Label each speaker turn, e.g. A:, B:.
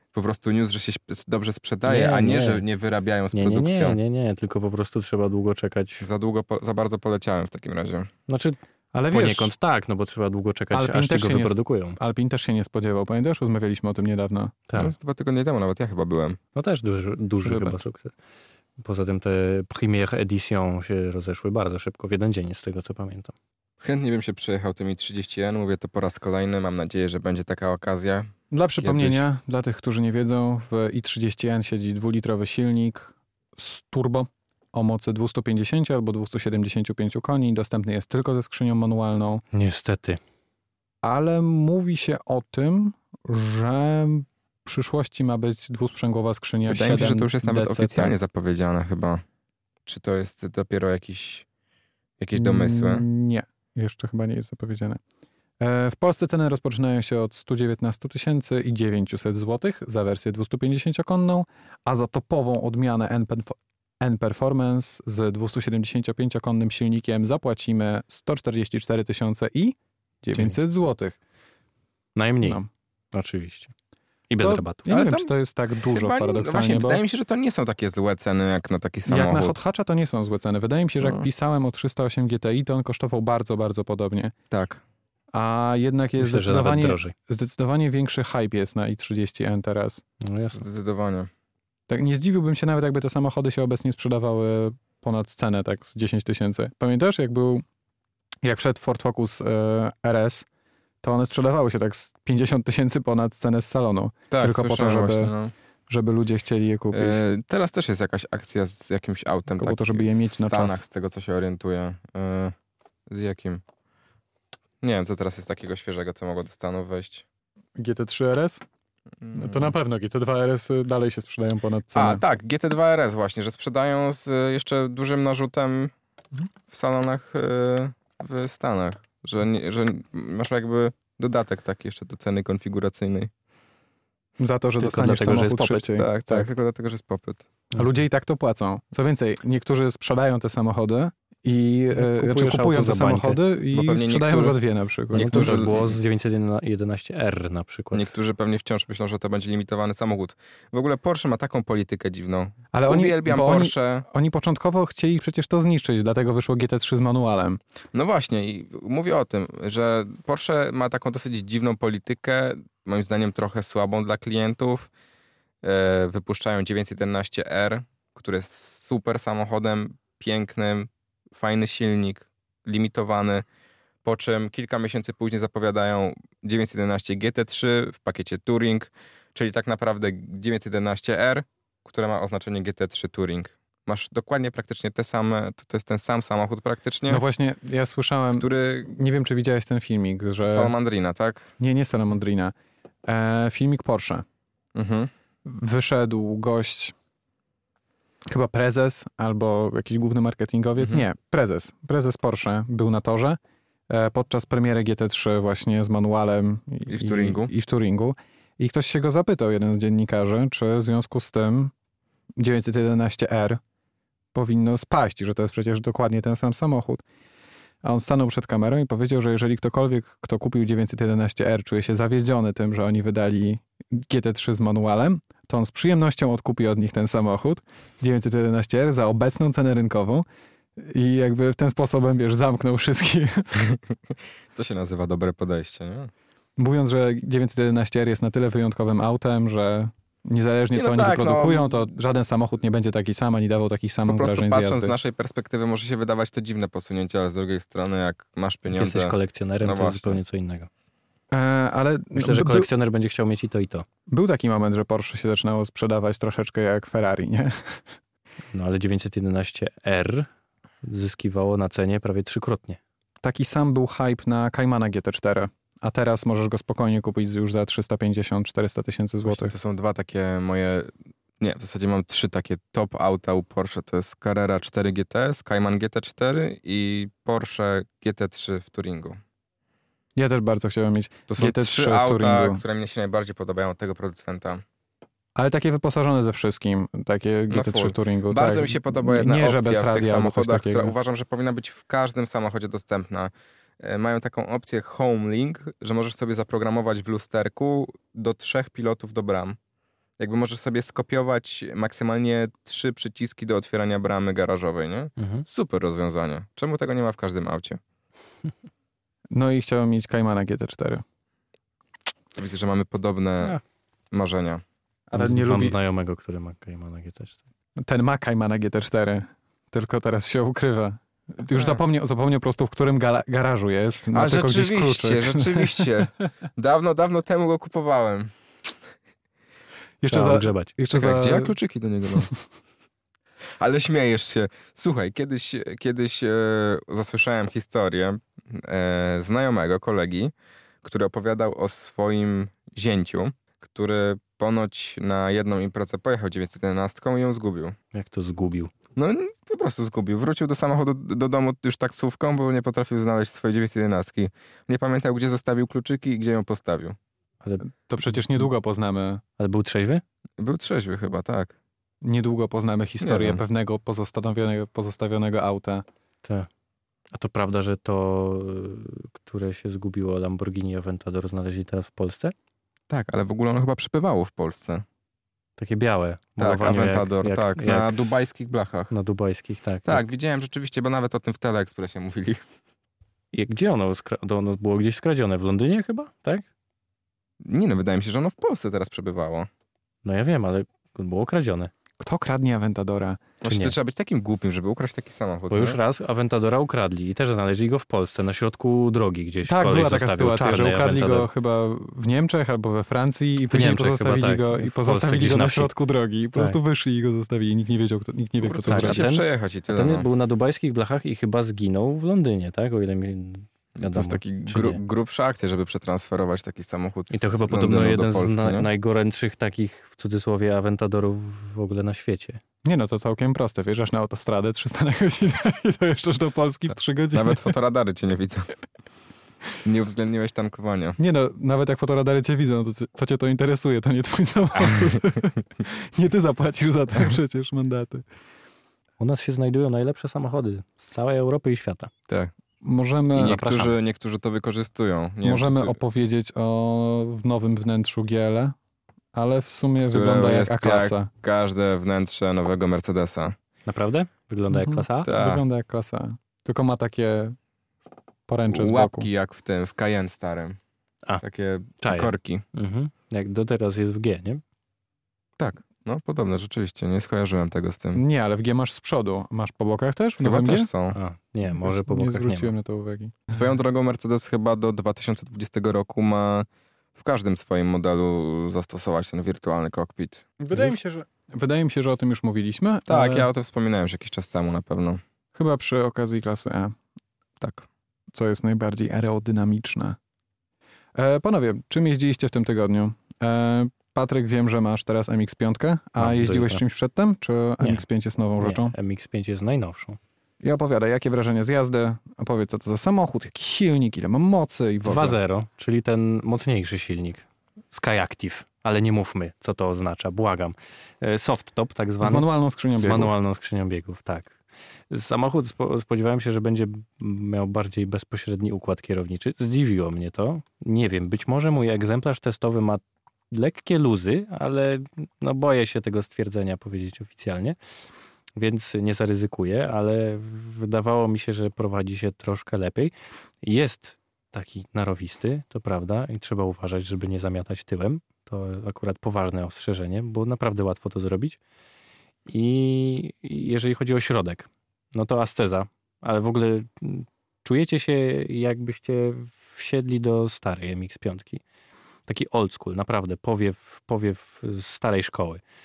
A: po prostu news, że się sp- dobrze sprzedaje,
B: Nie,
A: a nie,
B: nie.
A: że nie wyrabiają z
B: Nie, nie,
A: produkcją.
B: nie, nie, nie, tylko po prostu trzeba długo czekać.
A: Za długo, po, za bardzo poleciałem w takim razie.
B: Znaczy
C: Ale wiesz,
B: poniekąd tak, no bo trzeba długo czekać,
C: Alpin
B: aż
C: też
B: tego
C: się nie-
B: wyprodukują.
C: Alpin też się nie spodziewał. Pamiętasz? Rozmawialiśmy o tym niedawno.
B: Tak.
A: No, z dwa tygodnie temu nawet ja chyba byłem.
B: No też duży, duży
C: Chyba.
B: chyba sukces. Poza tym te premiere edition się rozeszły bardzo szybko, w jeden dzień z tego co pamiętam.
A: Chętnie bym się przejechał tymi 30 jen, mówię to po raz kolejny, mam nadzieję, że będzie taka okazja.
C: Dla przypomnienia, dla tych, którzy nie wiedzą, w i30N siedzi dwulitrowy silnik z turbo o mocy 250 albo 275 koni. Dostępny jest tylko ze skrzynią manualną,
B: Niestety.
C: ale mówi się o tym, że w przyszłości ma być dwusprzęgłowa skrzynia
A: Wydaje mi się, że to już jest nawet
C: 7DCC.
A: oficjalnie zapowiedziane chyba. Czy to jest dopiero jakiś, jakieś domysły?
C: Mm, Nie, jeszcze chyba nie jest zapowiedziane. E, W Polsce ceny rozpoczynają się od 119 tysięcy i 900 zł za wersję 250-konną, a za topową odmianę N-Penfo- N-Performance z 275-konnym silnikiem zapłacimy 144 tysiące i 900 zł.
B: Najmniej,
C: No.
B: oczywiście. I bez
C: To-
B: rabatu.
C: Ja nie
A: Ale
C: wiem,
A: tam
C: czy to jest tak dużo
A: Chyba nie-
C: paradoksalnie,
A: Właśnie,
C: bo
A: wydaje mi się, że to nie są takie złe ceny jak na taki samochód.
C: jak na hot hatcha to nie są złe ceny. Wydaje mi się, że jak
A: No.
C: pisałem o 308 GTI, to on kosztował bardzo, bardzo podobnie.
A: Tak.
C: A jednak jest
B: Myślę, że nawet
C: zdecydowanie
B: drożej.
C: zdecydowanie większy hype jest na i30N teraz.
B: No jasne.
A: Zdecydowanie.
C: Tak, nie zdziwiłbym się nawet, jakby te samochody się obecnie sprzedawały ponad cenę, tak z 10 tysięcy. Pamiętasz, jak był, jak wszedł Ford Focus e, RS, to one sprzedawały się tak z 50 tysięcy ponad cenę z salonu,
A: Tak,
C: Tylko po to,
A: słyszałem
C: żeby
A: właśnie, no.
C: żeby ludzie chcieli je kupić.
A: E, teraz też jest jakaś akcja z jakimś autem.
C: Tylko po
A: tak,
C: to, żeby je mieć
A: w
C: na
A: Stanach,
C: czas.
A: z tego co się orientuję. E, z jakim? Nie wiem, co teraz jest takiego świeżego, co mogło do Stanów wejść.
C: GT3 RS? No to na pewno GT2 RS y dalej się sprzedają ponad cenę.
A: mm. A, tak, GT2 RS właśnie, że sprzedają z e, jeszcze dużym narzutem w salonach e, w Stanach. Że, nie, że masz jakby dodatek taki jeszcze do ceny konfiguracyjnej.
C: Za to, że
B: Tylko
C: dostaniesz
B: dlatego, że
C: samochód
B: jest popyt.
C: szybciej.
A: Tak, tak, tylko dlatego, że jest popyt.
B: No.
C: A ludzie i tak to płacą. Co więcej, niektórzy sprzedają te samochody i e,
B: Kupujesz
C: znaczy kupują
B: auto
C: te
B: za bańkę.
C: samochody
A: Bo
C: i
A: pewnie
C: sprzedają
A: niektórzy-
C: za dwie na przykład.
A: niektórzy-
B: Niektórzy... No, to było z 911R na przykład.
A: Tak. Niektórzy pewnie wciąż myślą, że to będzie limitowany samochód. W ogóle Porsche ma taką politykę dziwną.
C: Ale oni,
A: Uwielbiam
C: bo oni,
A: Porsche.
C: oni początkowo chcieli przecież to zniszczyć, dlatego wyszło GT3 z manualem.
A: No właśnie, i mówię o tym, że Porsche ma taką dosyć dziwną politykę, moim zdaniem trochę słabą dla klientów. E, Wypuszczają 911R, który jest super samochodem, pięknym, fajny silnik, limitowany. Po czym kilka miesięcy później zapowiadają 911 GT3 w pakiecie Touring, czyli tak naprawdę 911R, które ma oznaczenie GT3 Touring. Masz dokładnie praktycznie te same, to, to jest ten sam samochód praktycznie
C: No właśnie, ja słyszałem,
A: który
C: nie wiem czy widziałeś ten filmik, że...
A: Salamandrina, tak?
C: Nie, nie Salamandrina. E, filmik Porsche.
A: Mhm.
C: Wyszedł gość, chyba prezes albo jakiś główny marketingowiec.
A: Mhm.
C: Nie, prezes. Prezes Porsche był na torze e, podczas premiery GT3 właśnie z manualem.
A: I w Turingu.
C: I, w Turingu. I ktoś się go zapytał, jeden z dziennikarzy, czy w związku z tym 911R powinno spaść, że to jest przecież dokładnie ten sam samochód. A on stanął przed kamerą i powiedział, że jeżeli ktokolwiek, kto kupił 911R, czuje się zawiedziony tym, że oni wydali GT3 z manualem, to on z przyjemnością odkupi od nich ten samochód 911R za obecną cenę rynkową i jakby w ten sposobem, wiesz, zamknął wszystkich,
A: To się nazywa dobre podejście, nie?
C: mówiąc, że 911R jest na tyle wyjątkowym autem, że niezależnie
A: Nie,
C: co
A: no
C: oni
A: tak,
C: wyprodukują,
A: no.
C: to żaden samochód nie będzie taki sam, ani dawał takich
A: Po
C: samych
A: prostu
C: wrażeń z
A: patrząc
C: jazdy.
A: z naszej perspektywy może się wydawać to dziwne posunięcie, ale z drugiej strony jak masz
B: Jak jesteś
A: pieniądze...
B: kolekcjonerem,
A: No
B: to jest
A: właśnie.
B: zupełnie co innego.
C: E, ale
B: Myślę, że
C: by, był,
B: kolekcjoner będzie chciał mieć i to, i to.
C: był taki moment, że Porsche się zaczynało sprzedawać troszeczkę jak Ferrari, nie?
B: No ale 911R zyskiwało na cenie prawie trzykrotnie.
C: Taki sam był hype na Caymana GT4, a teraz możesz go spokojnie kupić już za 350-400 tysięcy
A: Właśnie
C: złotych.
A: to są dwa takie moje... Nie, w zasadzie mam trzy takie top auta u Porsche. To jest Carrera 4 GTS, Cayman GT4 i Porsche GT3 w Turingu.
C: Ja też bardzo chciałem mieć.
A: To są
C: GT3
A: trzy
C: w
A: auta,
C: Turingu.
A: które mnie się najbardziej podobają od tego producenta.
C: Ale takie wyposażone ze wszystkim, takie
A: Na
C: GT3
A: full.
C: Touringu.
A: Bardzo
C: tak.
A: mi się podoba jedna
C: Nie, że
A: opcja
C: bez
A: w tych
C: radia albo coś
A: samochodach,
C: takiego.
A: która uważam, że powinna być w każdym samochodzie dostępna. E, Mają taką opcję Home Link, że możesz sobie zaprogramować w lusterku do trzech pilotów do bram. Jakby możesz sobie skopiować maksymalnie trzy przyciski do otwierania bramy garażowej, nie?
B: Mhm.
A: Super rozwiązanie. Czemu tego nie ma w każdym aucie?
C: No i chciałem mieć Caymana GT4.
A: To Widzę, że mamy podobne
B: Tak.
A: marzenia.
C: Ale
B: Mam-
C: nie
B: Mam
C: lubi...
B: znajomego, który ma Caymana GT4.
C: Ten ma Caymana GT4, tylko teraz się ukrywa. Już
A: Tak.
C: zapomniał, zapomniał po prostu, w którym gala- garażu jest. Ma
A: A
C: tylko gdzieś
A: rzeczywiście,
C: kluczyk.
A: rzeczywiście. Dawno, dawno temu go kupowałem.
C: Jeszcze
B: Trzeba
A: Tak.
C: za...
B: odgrzebać.
C: Jeszcze
A: Czekaj,
C: za...
A: gdzie ja kluczyki do niego mam? Ale śmiejesz się. Słuchaj, kiedyś, kiedyś e, zasłyszałem historię e, znajomego, kolegi, który opowiadał o swoim zięciu, który ponoć na jedną imprezę pojechał 911 i ją zgubił.
B: Jak to zgubił.
A: No n- po prostu zgubił. Wrócił do samochodu, do domu już taksówką, bo nie potrafił znaleźć swojej 911. Nie pamiętał, gdzie zostawił kluczyki i gdzie ją postawił.
C: To przecież niedługo poznamy,
B: Ale był trzeźwy?
A: Był trzeźwy chyba, tak.
C: niedługo poznamy
A: Nie
C: historię
A: wiem.
C: pewnego pozostawionego, pozostawionego auta.
B: Tak. A to prawda, że to, y, które się zgubiło Lamborghini Aventador znaleźli teraz w Polsce?
A: Tak, ale w ogóle ono chyba przepywało w Polsce.
B: Takie białe.
A: Tak,
B: malowanie jak-
A: Aventador,
B: jak-
A: tak,
B: jak
A: na
B: z-
A: dubajskich blachach.
B: Na dubajskich, tak.
A: Tak, widziałem rzeczywiście, bo nawet o tym w Teleekspresie mówili.
B: Jak, gdzie ono, skra- to ono było gdzieś skradzione? W Londynie chyba, tak?
A: Nie no, wydaje mi się, że ono w Polsce teraz przebywało.
B: No ja wiem, ale było kradzione.
C: Kto kradnie Aventadora?
A: Właśnie
B: nie?
A: Znaczy, to trzeba być takim głupim, żeby ukraść taki samochód.
B: Bo już
A: nie?
B: raz Aventadora ukradli i też znaleźli go w Polsce, na środku drogi gdzieś.
C: Tak,
B: Koleś
C: była taka
B: zostawił
C: sytuacja, że
B: czarny
C: ukradli go
B: Aventador.
C: chyba w Niemczech albo we Francji i później
B: Niemczech
C: pozostawili
B: chyba, tak.
C: go
B: W
C: i
B: Polsce
C: pozostawili
B: gdzieś
C: go
B: na
C: na
B: wsi.
C: środku drogi. I po
B: Tak.
C: prostu wyszli i go zostawili. Nikt nie wiedział, kto, nikt nie wie,
A: Po
C: kto
A: prostu
C: to zrobił.
B: tak,
A: trzeba się
B: ten-
A: przejechać i tyle.
B: Ten
A: No.
B: był na dubajskich blachach i chyba zginął w Londynie, tak? O ile mi
A: to
B: wiadomo.
A: jest taki
B: czy
A: gru,
B: nie.
A: grubsza akcja, żeby przetransferować taki samochód.
B: I to chyba
A: z
B: podobno
A: Londynu
B: jeden
A: do Polski,
B: z na,
A: nie?
B: najgorętszych takich, w cudzysłowie, awentadorów w ogóle na świecie.
C: Nie no, to całkiem proste. Wjeżdżasz na autostradę 300 na godzinę i dojeżdżasz do Polski w 3 godziny.
A: Tak, Nawet fotoradary cię nie widzą. Nie uwzględniłeś tankowania.
C: Nie no, nawet jak fotoradary cię widzą, no to c- co cię to interesuje, to nie twój samochód. nie ty zapłacił za to przecież mandaty.
B: U nas się znajdują najlepsze samochody z całej Europy i świata.
A: Tak. I
B: No,
C: Możemy,
A: niektórzy, niektórzy to wykorzystują. Nie wiem,
C: możemy
A: czy-
C: opowiedzieć o w nowym wnętrzu GL, ale w sumie
A: Które
C: wygląda jak
A: jest
C: A-klasa.
A: Każde wnętrze nowego Mercedesa.
B: Naprawdę? Wygląda jak
C: Mhm.
B: klasa A?
A: Tak.
C: Wygląda jak klasa A. Tylko ma takie poręcze z boku.
A: Łapki jak w tym, w Cayenne starym.
B: A.
A: Takie
B: Czaję.
A: korki.
B: Mhm. Jak do teraz jest w G, nie?
A: No podobne, rzeczywiście. Nie skojarzyłem tego z tym.
C: Nie, ale w G masz z przodu. Masz po bokach też? W
A: Chyba
C: nowym G?
A: też są.
B: A, nie, może po
C: Nie
B: bokach nie,
C: zwróciłem
B: ma.
C: na to uwagi.
A: Swoją drogą Mercedes chyba do 2020 roku ma w każdym swoim modelu zastosować ten wirtualny kokpit.
C: Wydaje mi się, że... Wydaje mi się, że o tym już mówiliśmy.
A: Tak,
C: ale
A: ja o tym wspominałem już jakiś czas temu na pewno.
C: Chyba przy okazji klasy E.
A: Tak.
C: co jest najbardziej aerodynamiczne. E, panowie, czym jeździliście w tym tygodniu? E, Patryk, wiem, że masz teraz MX-5, a
B: Mam,
C: jeździłeś
B: trójkę.
C: czymś przedtem, czy
B: Nie.
C: MX-5 jest nową rzeczą?
B: Nie, MX-5 jest najnowszą.
C: I opowiadaj, jakie wrażenie z jazdy, opowiedz, co to za samochód, jaki silnik, ile ma mocy i w ogóle.
B: 2.0, czyli ten mocniejszy silnik. Skyactiv, ale nie mówmy, co to oznacza, błagam. E, Soft top tak
C: Z
B: zwany.
C: manualną skrzynią
B: Z
C: biegów.
B: manualną skrzynią biegów, tak. Samochód spo, spodziewałem się, że będzie miał bardziej bezpośredni układ kierowniczy. Zdziwiło mnie to. Nie wiem, być może mój egzemplarz testowy ma lekkie luzy, ale no boję się tego stwierdzenia powiedzieć oficjalnie, więc nie zaryzykuję, ale wydawało mi się, że prowadzi się troszkę lepiej. Jest taki narowisty, to prawda, i trzeba uważać, żeby nie zamiatać tyłem. To akurat poważne ostrzeżenie, bo naprawdę łatwo to zrobić. I jeżeli chodzi o środek, no to asceza, ale w ogóle mm, czujecie się jakbyście wsiedli do starej MX-5. Taki old school, naprawdę, powiew, powiew z starej szkoły.